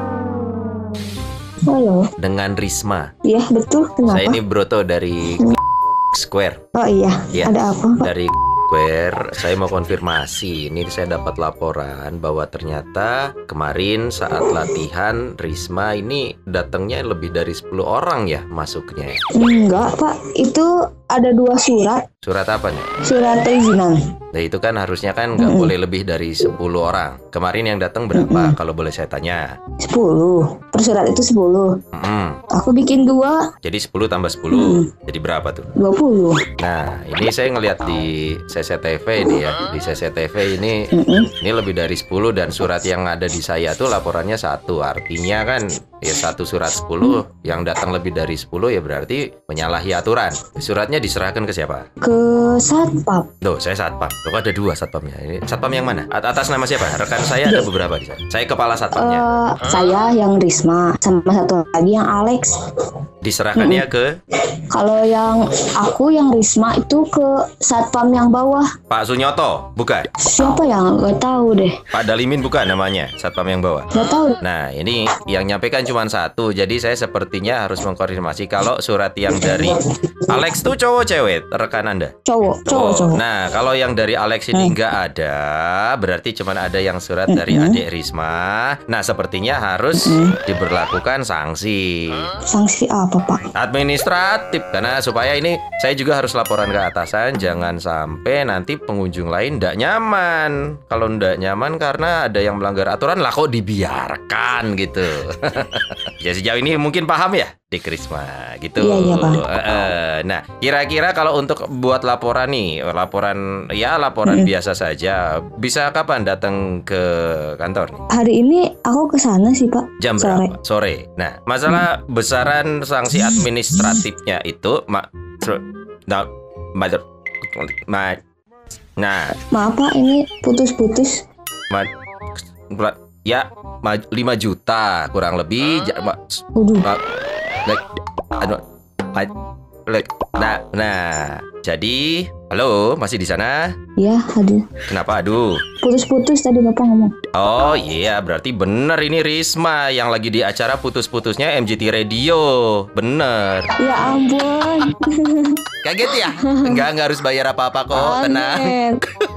Halo, Dengan Risma. iya betul. Kenapa? Saya ini Broto dari Square. Oh iya, Iya. ada apa Pak? Dari Square, saya mau konfirmasi. Ini saya dapat laporan bahwa ternyata kemarin saat latihan Risma ini datangnya lebih dari 10 orang ya masuknya. ya. Enggak Pak, itu ada dua surat, Surat apa nih? surat perizinan. Nah itu kan harusnya kan nggak Mm-mm. boleh lebih dari 10 orang. Kemarin yang datang berapa kalau boleh saya tanya? 10, per surat itu 10. Mm-mm. Aku bikin dua, Jadi 10 tambah 10. Jadi berapa tuh? 20. Nah, ini saya ngelihat di CCTV ini ya. Di CCTV ini Mm-mm. ini lebih dari 10 dan surat yang ada di saya tuh laporannya satu. Artinya kan ya satu surat 10 yang datang lebih dari 10 ya berarti menyalahi aturan. Suratnya diserahkan ke siapa? Ke satpam. Tuh, saya satpam. Tuh ada dua satpamnya. Ini satpam yang mana? At- atas nama siapa? Rekan saya ada beberapa di sana. Saya kepala satpamnya. Eh, saya yang Risma, sama satu lagi yang Alex. Diserahkannya ke Kalau yang aku yang Risma itu ke satpam yang bawah. Pak Sunyoto, bukan? Siapa yang gak tahu deh. Pak Dalimin bukan namanya, satpam yang bawah. Gak tahu. Nah, ini yang nyampaikan cuma satu. Jadi saya sepertinya harus mengkonfirmasi kalau surat yang dari Alex tuh cowok cewek rekan Anda. Cowok, cowok, cowok. Nah, kalau yang dari Alex ini nggak ada, berarti cuma ada yang surat dari adik Risma. Nah, sepertinya harus diberlakukan sanksi Sanksi apa Pak? administratif karena supaya ini saya juga harus laporan ke atasan. Jangan sampai nanti pengunjung lain tidak nyaman. Kalau tidak nyaman karena ada yang melanggar aturan lah kok dibiarkan gitu. Ya sejauh ini mungkin paham ya di Krisma gitu Iya, iya. Eh, eh. nah kira-kira kalau untuk buat laporan nih laporan ya laporan biasa saja bisa kapan datang ke kantor nih? Hari ini aku ke sana sih Pak. Jam Sore. berapa? Sore. Nah, masalah besaran sanksi administratifnya itu mak nah, ma- ma- nah, Maaf Pak, ini putus-putus. ma- ya ma- 5 juta kurang lebih ma- ma- like, ma- like, nah, nah, jadi halo masih di sana? ya aduh. Kenapa? Aduh. Putus-putus tadi Bapak ngomong. Oh iya, berarti bener ini Risma yang lagi di acara putus-putusnya MGT Radio. Bener. Ya ampun. Kaget ya? Enggak, enggak harus bayar apa-apa kok, tenang. Kaget.